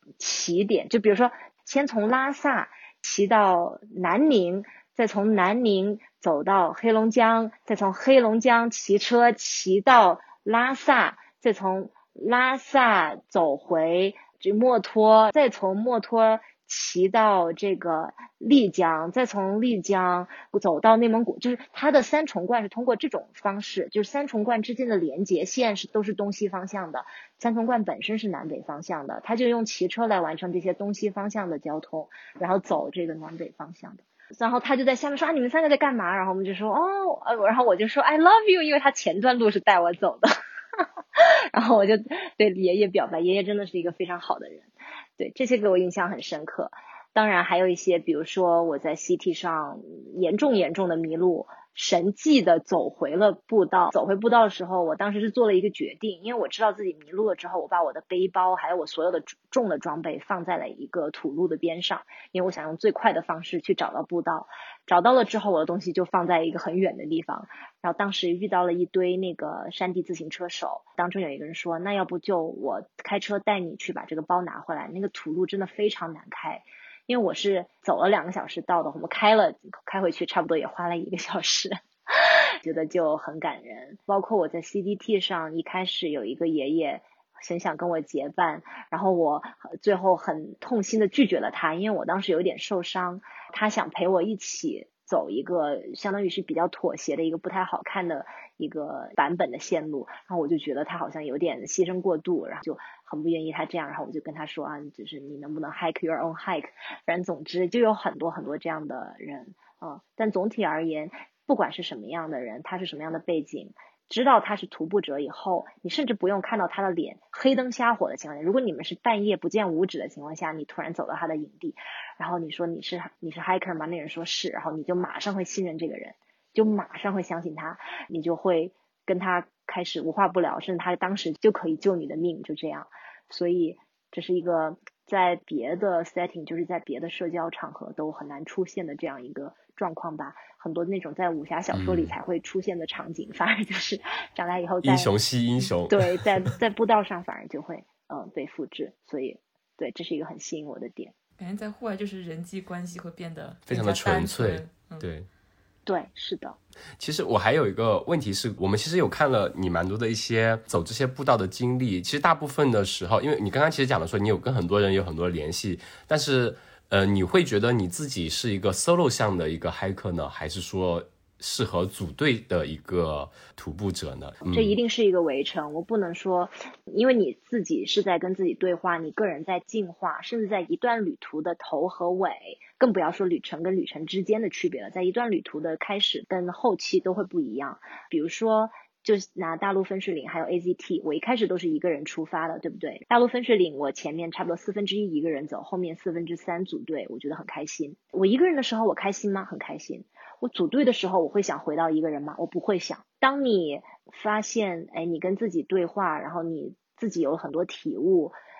起点，就比如说先从拉萨骑到南宁。再从南宁走到黑龙江，再从黑龙江骑车骑到拉萨，再从拉萨走回这墨脱，再从墨脱。骑到这个丽江，再从丽江走到内蒙古，就是它的三重冠是通过这种方式，就是三重冠之间的连接线是都是东西方向的，三重冠本身是南北方向的，他就用骑车来完成这些东西方向的交通，然后走这个南北方向的。然后他就在下面说啊，你们三个在干嘛？然后我们就说哦，呃，然后我就说 I love you，因为他前段路是带我走的，然后我就对爷爷表白，爷爷真的是一个非常好的人。对这些给我印象很深刻，当然还有一些，比如说我在 CT 上严重严重的迷路，神迹的走回了步道。走回步道的时候，我当时是做了一个决定，因为我知道自己迷路了之后，我把我的背包还有我所有的重的装备放在了一个土路的边上，因为我想用最快的方式去找到步道。找到了之后，我的东西就放在一个很远的地方。然后当时遇到了一堆那个山地自行车手，当中有一个人说：“那要不就我开车带你去把这个包拿回来？那个土路真的非常难开，因为我是走了两个小时到的，我们开了开回去差不多也花了一个小时，觉得就很感人。包括我在 CDT 上一开始有一个爷爷。”很想跟我结伴，然后我最后很痛心的拒绝了他，因为我当时有点受伤。他想陪我一起走一个相当于是比较妥协的一个不太好看的一个版本的线路，然后我就觉得他好像有点牺牲过度，然后就很不愿意他这样，然后我就跟他说啊，就是你能不能 hike your own hike？反正总之就有很多很多这样的人啊。但总体而言，不管是什么样的人，他是什么样的背景。知道他是徒步者以后，你甚至不用看到他的脸，黑灯瞎火的情况下，如果你们是半夜不见五指的情况下，你突然走到他的营地，然后你说你是你是 hiker 吗？那人说是，然后你就马上会信任这个人，就马上会相信他，你就会跟他开始无话不聊，甚至他当时就可以救你的命，就这样。所以这是一个在别的 setting，就是在别的社交场合都很难出现的这样一个状况吧。很多那种在武侠小说里才会出现的场景，反而就是 长大以后英雄惜英雄，对，在在步道上反而就会嗯被复制，所以对，这是一个很吸引我的点。感觉在户外就是人际关系会变得非常的纯粹，对，对，是的。其实我还有一个问题是，我们其实有看了你蛮多的一些走这些步道的经历，其实大部分的时候，因为你刚刚其实讲了说你有跟很多人有很多联系，但是。呃，你会觉得你自己是一个 solo 向的一个 hiker 呢，还是说适合组队的一个徒步者呢？这一定是一个围城，我不能说，因为你自己是在跟自己对话，你个人在进化，甚至在一段旅途的头和尾，更不要说旅程跟旅程之间的区别了，在一段旅途的开始跟后期都会不一样，比如说。就拿大陆分水岭还有 AZT，我一开始都是一个人出发的，对不对？大陆分水岭我前面差不多四分之一一个人走，后面四分之三组队，我觉得很开心。我一个人的时候我开心吗？很开心。我组队的时候我会想回到一个人吗？我不会想。当你发现，哎，你跟自己对话，然后你自己有很多体悟，